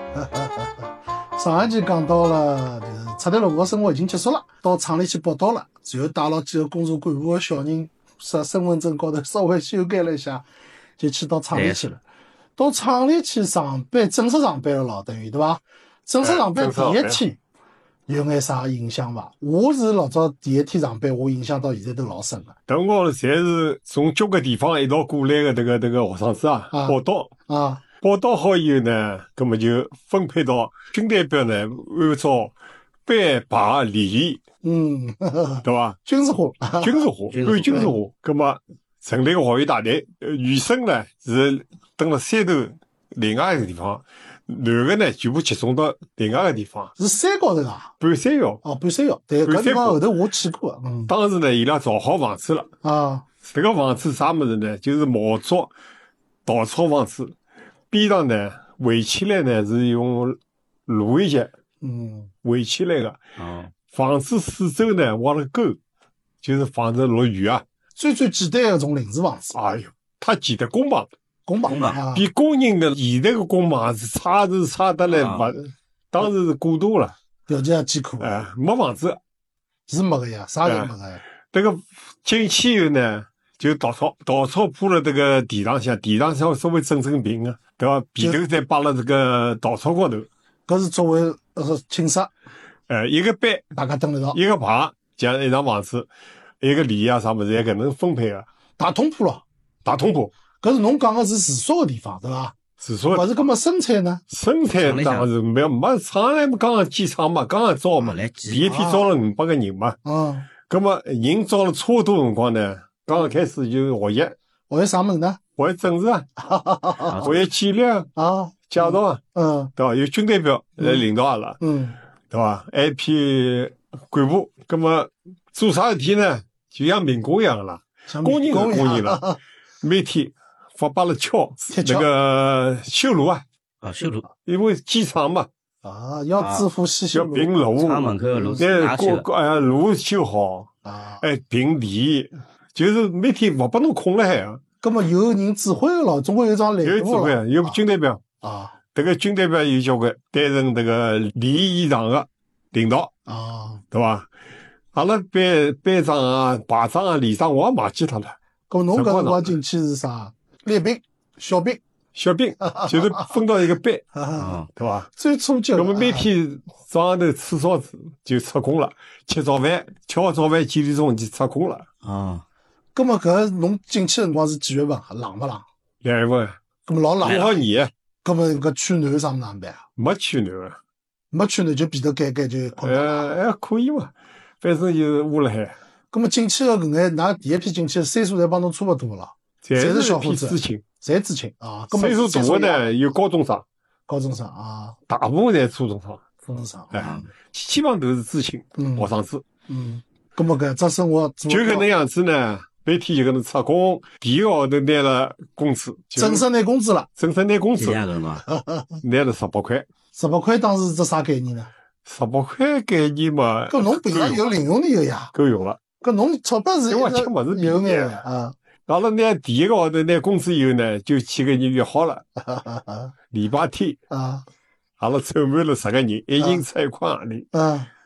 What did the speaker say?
上一期讲到了，呃就是出来了，我生活已经结束了，到厂里去报到了，然后带了几个工作干部的小人，身身份证高头稍微修改了一下，就去到厂里去了。到厂里去上班，正式上班了咯，等于对伐？正式上班第一天有眼啥影响伐？我是老早第一天上班，我印象到现在都老深个。等辰光侪是从交关地方一道过来的这个这个学生子啊，啊报到啊报到好以后呢，葛么就分配到军代表呢，按照班排礼仪，嗯， 对伐？军事化，军军事事化，化按军事化，葛么成立个学院大队，呃女生呢是蹲了山头另外一个地方，男个呢全部集中到另外一个地方，是山高头啊，半山腰。哦，半山腰，对，搿半山地方坡后头我去过，嗯当时呢，伊拉造好房子了。啊，这个房子啥么子呢？就是茅竹稻草房子，边上呢围起来呢是用芦苇节嗯。围起来的。哦，房子四周呢挖了沟，就是防止落雨啊。最最简单的一种临时房子，哎哟，他建的工棚公公房房啊，比工人的现在的工棚是差是差得来啊勿，当时是过度了，条件也艰苦，哎、没房子。是没个呀，啥侪没个呀，这个进去以后呢，就稻草稻草铺了这个地浪向，地浪向稍微整整平啊，对伐？被头再摆了这个稻草高头。搿是作为呃寝室，呃，一个班大家蹲了一道，一个棚，像一幢房子，一个礼啊啥么子，也搿能分配啊。大通铺咯。大通铺，搿是侬讲个是住宿个地方，对伐？是勿说是搿么生产呢？生产当时没有没厂来，刚刚建厂嘛，刚刚招嘛，啊来建第一批招了五百个人嘛。嗯，葛么人招了差勿多辰光呢，刚刚开始就学习，学些啥物事呢？学习政治啊，啊哦学习纪律啊，啊，驾照啊，嗯对伐？有军代表来领导阿拉，嗯，对伐？还一批干部，葛么做啥事体呢？就像民工一样啦。像工人工是工人啊，了，每天发罢了锹铁，锹那个修路啊，啊，修路，哦因为机场嘛，啊，要致富先要修平路路，厂门口的路是哎，哪修过的？过哎路修好，啊。哎平地，就是每天勿拨侬空了海啊，搿么有人指挥个咯，总归有桩有领指导挥了啊，有军代表，啊迭个军代表有交关担任迭个礼仪场个领导，啊。对伐？阿拉班班长啊、排长啊、连长，我也忘记脱了。搿侬陈搿科辰光长进去是啥？列兵、小兵， 小兵就是分到一个班，哈哈，啊，对伐？最初啊级。那么每天早上头吃早子就出工了，吃早饭，吃好早饭几点钟就出工了。啊，葛么搿侬进去辰光是几月份？啊冷勿啊冷？两月份，葛么老正冷。好年葛么搿去南啥么哪能办啊？没去南，没去南就被头盖盖就困觉了。呃，还可以嘛，反正就是窝了海，葛么进去个搿眼，㑚第一批进去的岁数侪帮侬差勿多个咯，侪侪是是小一伙批子知青。侪知青啊。葛么岁数大岁的数也呢，有高中生，高中生啊，大部分侪初中生，高中生。啊哎，基本上都是知青嗯学生子。嗯，葛么搿只生活做就搿到能样子呢，每天就搿能出工，第一个号头拿了工资，就正式拿工资了，正式拿工几资，两个辰光？哦拿了十八块，十八块当时是只啥概念呢？十八块概念嘛，搿侬平常够用有零用钿个呀？够用了。搿侬钞票是一因为吃物直事比有眼较的啊，阿拉拿第一个号头拿工资以后呢，就去个人约好了，哈哈哈礼拜天啊阿拉凑满了十个人，一人出一块行钿，啊